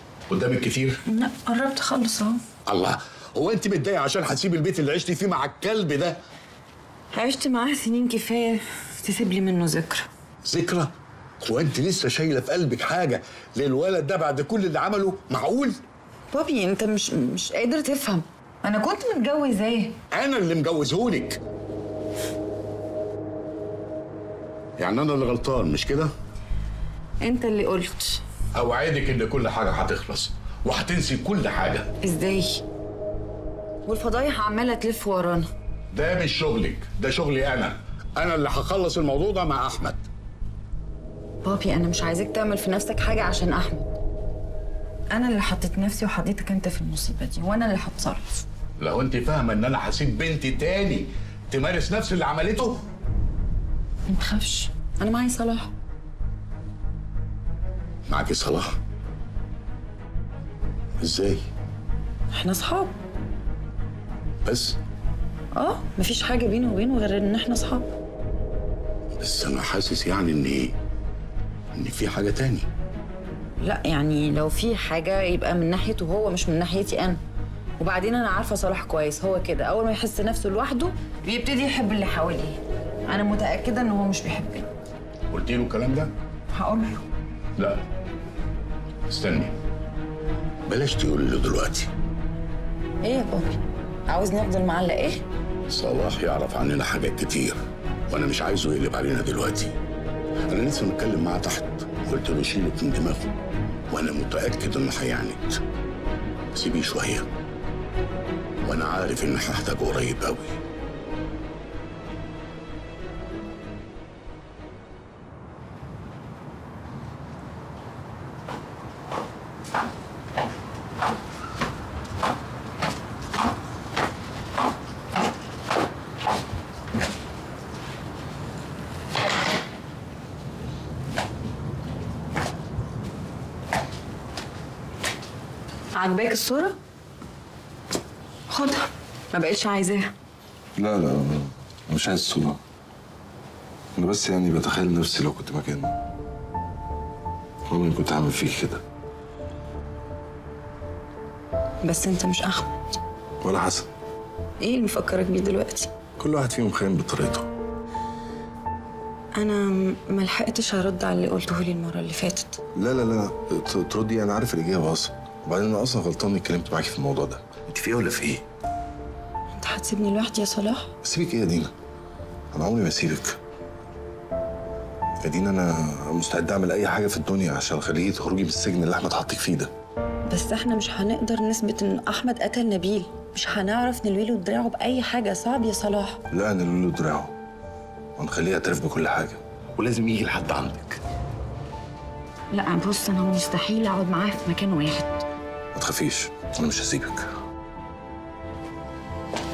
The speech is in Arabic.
قدامك كتير لا قربت خالص اهو. الله هو انت متضايقة عشان هتسيب البيت اللي عشتي فيه مع الكلب ده؟ عشت معاه سنين كفاية تسيب لي منه ذكرى. ذكرى؟ هو انت لسه شايلة في قلبك حاجة للولد ده بعد كل اللي عمله؟ معقول؟ بابي انت مش مش قادر تفهم. أنا كنت متجوز إيه أنا اللي مجوزهولك. يعني أنا اللي غلطان مش كده؟ انت اللي قلت. أوعدك إن كل حاجة هتخلص وهتنسي كل حاجة. إزاي؟ والفضايح عمالة تلف ورانا. ده مش شغلك ده شغلي أنا. أنا اللي هخلص الموضوع ده مع أحمد. بابي أنا مش عايزاك تعمل في نفسك حاجة عشان أحمد. أنا اللي حطيت نفسي وحطيتك أنت في المصيبة دي وأنا اللي هتصرف. لو أنت فاهمة إن أنا هسيب بنتي تاني تمارس نفس اللي عملته؟ ما تخافش أنا معايا صلاح. معاكي صلاح. إزاي؟ إحنا اصحاب. بس؟ آه مفيش حاجة بيني وبينه غير ان إحنا اصحاب. بس أنا حاسس يعني ان إيه؟ ان في حاجة تاني. لا يعني لو في حاجة يبقى من ناحيته هو مش من ناحيتي أنا. وبعدين أنا عارفة صلاح كويس هو كده. اول ما يحس نفسه لوحده بيبتدي يحب اللي حواليه. أنا متأكدة ان هو مش بيحبني قلت له الكلام ده؟ هقول له. لا. استني. بلاش تقول له دلوقتي. إيه يا بابي عاوزني افضل معلق إيه؟ صلاح يعرف عننا حاجات كتير وأنا مش عايزه يقلب علينا دلوقتي. أنا لسه متكلم معاه تحت قلت له شيلك من دماغه وأنا متأكد إنه هيعند سيبيه شوية. وأنا عارف إن هحتاجه قريب قوي عجباك الصورة؟ خدها. ما بقتش عايزاها. لا لا أنا مش عايز الصورة أنا بس يعني بتخيل نفسي لو كنت مكانه. عمري كنت هعمل فيك كده. بس أنت مش أحمد. ولا حسن. إيه اللي مفكرك بيه دلوقتي؟ كل واحد فيهم خاين بطريقته. أنا ما لحقتش أرد على اللي قلته لي المرة اللي فاتت. لا لا لا تردي أنا عارف الإجابة أصلا. وبعدين أنا أصلا غلطان إني اتكلمت معاكي في الموضوع ده. أنت في إيه ولا في إيه؟ أنت هتسيبني لوحدي يا صلاح؟ سيبك إيه يا دينا؟ أنا عمري ما أسيبك. يا دينا أنا مستعد أعمل أي حاجة في الدنيا عشان أخليكي تخرجي من السجن اللي أحمد حطك فيه ده. بس إحنا مش هنقدر نثبت إن أحمد قتل نبيل. مش هنعرف نلويله دراعه بأي حاجة. صعب يا صلاح. لا نقول له دراعه ونخليه يعترف بكل حاجة. ولازم يجي لحد عندك. لا بص أنا مستحيل أقعد معاه في مكان واحد. ما تخافيش أنا مش هسيبك.